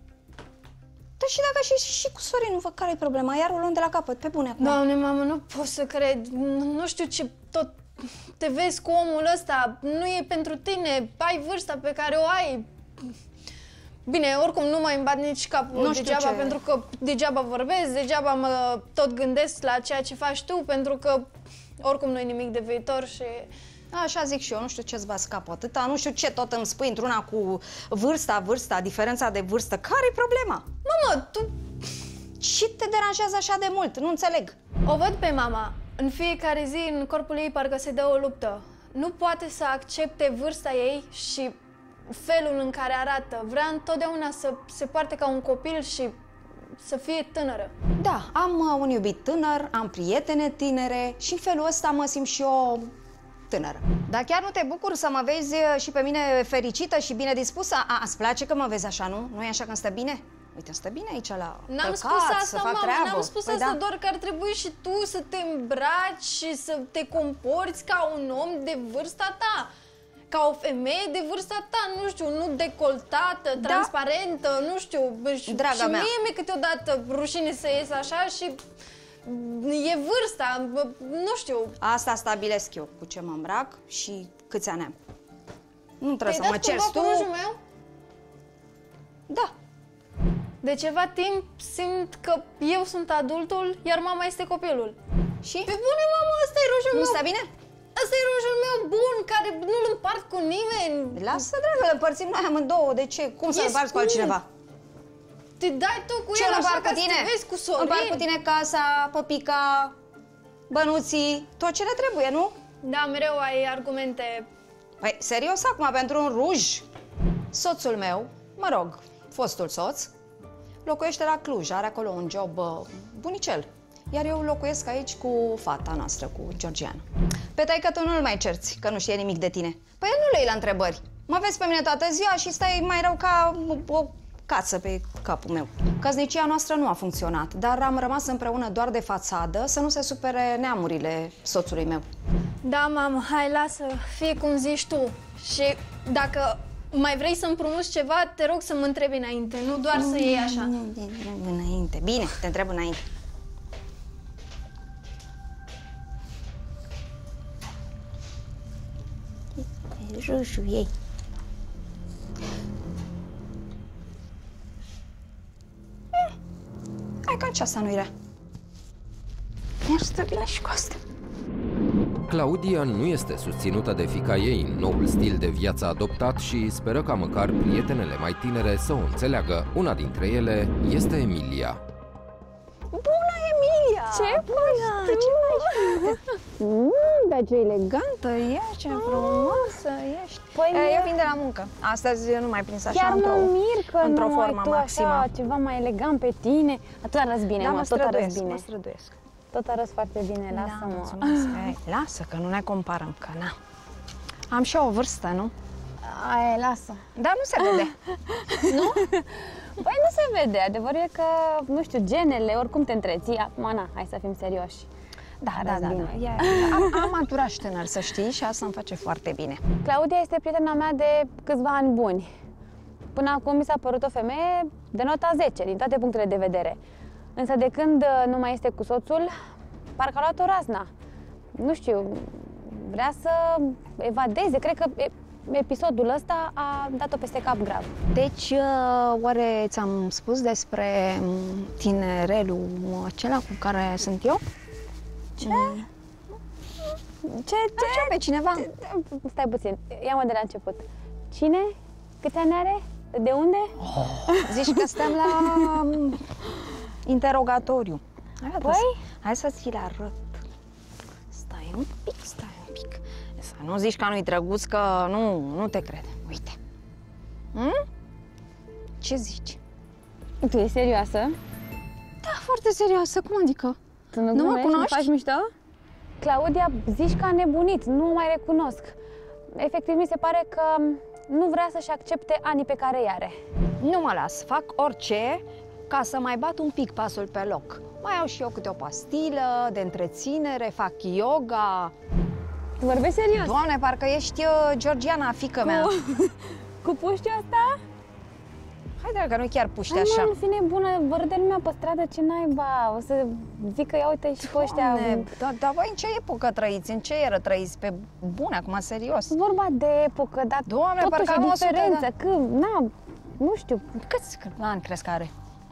Dar și dacă și, și cu Sorin, nu văd care e problema, iar o luăm de la capăt, pe bune acum. Doamne, mamă, nu pot să cred. Nu, nu știu ce tot te vezi cu omul ăsta. Nu e pentru tine. Ai vârsta pe care o ai. Bine, oricum nu mai îmi bat nici capul Nu știu degeaba, ce- pentru că degeaba vorbesc, degeaba mă tot gândesc la ceea ce faci tu, pentru că oricum nu e nimic de viitor și... Așa zic și eu, nu știu ce-ți bați capul atâta, nu știu ce tot îmi spui într-una cu vârsta, vârsta, diferența de vârstă. Care-i problema? Mamă, tu Ce te deranjează așa de mult? Nu înțeleg. O văd pe mama. În fiecare zi, în corpul ei, parcă se dă o luptă. Nu poate să accepte vârsta ei și felul în care arată. Vrea întotdeauna să se poarte ca un copil și să fie tânără. Da, am uh, un iubit tânăr, am prietene tinere și în felul ăsta mă simt și eu tânără. Dar chiar nu te bucur să mă vezi uh, și pe mine fericită și bine dispusă? A, îți place că mă vezi așa, nu? Nu e așa când stă bine? Uite, stă bine aici la N-am călcat, spus să asta, fac mamă, treabă. n-am spus Păi asta, da. doar că ar trebui și tu să te îmbraci și să te comporți ca un om de vârsta ta. Ca o femeie de vârsta ta, nu știu, nu decoltată, transparentă, nu știu. Și, Da. Draga și mea. mie mi-e câteodată rușine să ies așa și e vârsta, bă, nu știu. Asta stabilesc eu, cu ce mă îmbrac și câți ani am. Nu trebuie Te-ai să mă dat ceri cumva tu. cu rujul meu? Da. De ceva timp simt că eu sunt adultul, iar mama este copilul. Și? Pe bune, mama, ăsta e rujul Nu meu. stă bine? Asta e rujul meu bun, care nu-l împart cu nimeni. Lasă, dragă, le împărțim noi amândouă. De ce? Cum să E împarți cu scump. altcineva? Te dai tu cu Ce el nu așa împart ca cu să tine? te vezi cu Sorin. Împart cu tine casa, păpica, bănuții, tot ce le trebuie, nu? Da, mereu ai argumente. Păi, serios acum, pentru un ruj? Soțul meu, mă rog, fostul soț, locuiește la Cluj, are acolo un job uh, bunicel. Iar eu locuiesc aici cu fata noastră, cu Georgiana. Pe taică tu nu-l mai cerți, că nu știe nimic de tine. Păi el nu le iei la întrebări. Mă vezi pe mine toată ziua și stai mai rău ca o cață pe capul meu. Căsnicia noastră nu a funcționat, dar am rămas împreună doar de fațadă să nu se supere neamurile soțului meu. Da, mamă, hai, lasă, fie cum zici tu. Și dacă mai vrei să împrumuți ceva, te rog să mă întrebi înainte, nu doar să iei așa. Înainte. Bine, te întreb înainte. Rușul ei. Hai că aceasta nu-i rea. Iar stă bine și cu asta. Claudia nu este susținută de fica ei în noul stil de viață adoptat și speră ca măcar prietenele mai tinere să o înțeleagă. Una dintre ele este Emilia. Bună, Emilia! Ce bună! Ce mai mm, Dar ce elegantă ești, ce frumoasă ești. Păi E, mie- eu vin de la muncă. Astăzi nu mai prins așa Chiar într-o, mă mir că într-o nu ai formă tu maximă. așa ceva mai elegant pe tine. Tot arăți bine, da, mă, mă tot arăți străduiesc, bine. mă străduiesc. Tot arăți foarte bine, Da, lasă-mă. mulțumesc. Ei, lasă, că nu ne comparăm, că na. Am și eu o vârstă, nu? Aia, lasă. Dar nu se vede. Păi nu se vede, adevărul e că, nu știu, genele, oricum te întreții. Acum, na, hai să fim serioși. Da, da, Arăți da, bine. da. E, am, am maturat și tânăr, să știi, și asta îmi face foarte bine. Claudia este prietena mea de câțiva ani buni. Până acum mi s-a părut o femeie de nota 10, din toate punctele de vedere. Însă de când uh, nu mai este cu soțul, parcă a luat o razna. Nu știu, vrea să evadeze. Cred că e- episodul ăsta a dat-o peste cap grav. Deci, uh, oare ți-am spus despre mm, tinerelul acela cu care sunt eu? Ce? Ce? Ce? Așa, pe cineva. Stai puțin, ia-mă de la început. Cine? Câți ani are? De unde? Zici că stăm la mm, interogatoriu. Hai, Păi? Hai să ți-l arăt. Stai un pic, stai un pic. Să nu zici că nu-i drăguț, că nu, nu te cred. Uite. Hm? Ce zici? Tu ești serioasă? Da, foarte serioasă, cum adică? Tu nu, Nu mă glumești? cunoști? Nu faci mișto? Claudia, zici că a nebunit, nu o mai recunosc. Efectiv, mi se pare că nu vrea să-și accepte anii pe care îi are. Nu mă las, fac orice ca să mai bat un pic pasul pe loc. Mai au și eu câte o pastilă de întreținere, fac yoga. Tu vorbești serios? Doamne, parcă ești uh, Georgiana, fică mea. Cu puștii ăsta? Hai, dragă, nu chiar puște Hai, așa. mă, în fine bună, vă râde lumea pe stradă, ce naiba. O să zic că ia uite și pe ăștia. Doamne, dar da, voi în ce epocă trăiți? În ce eră trăiți? Pe bune, acum, serios. E vorba de epocă, dar Doamne, totuși parcă o am 100 de diferență, că, na, nu știu, Câți ani crezi că are?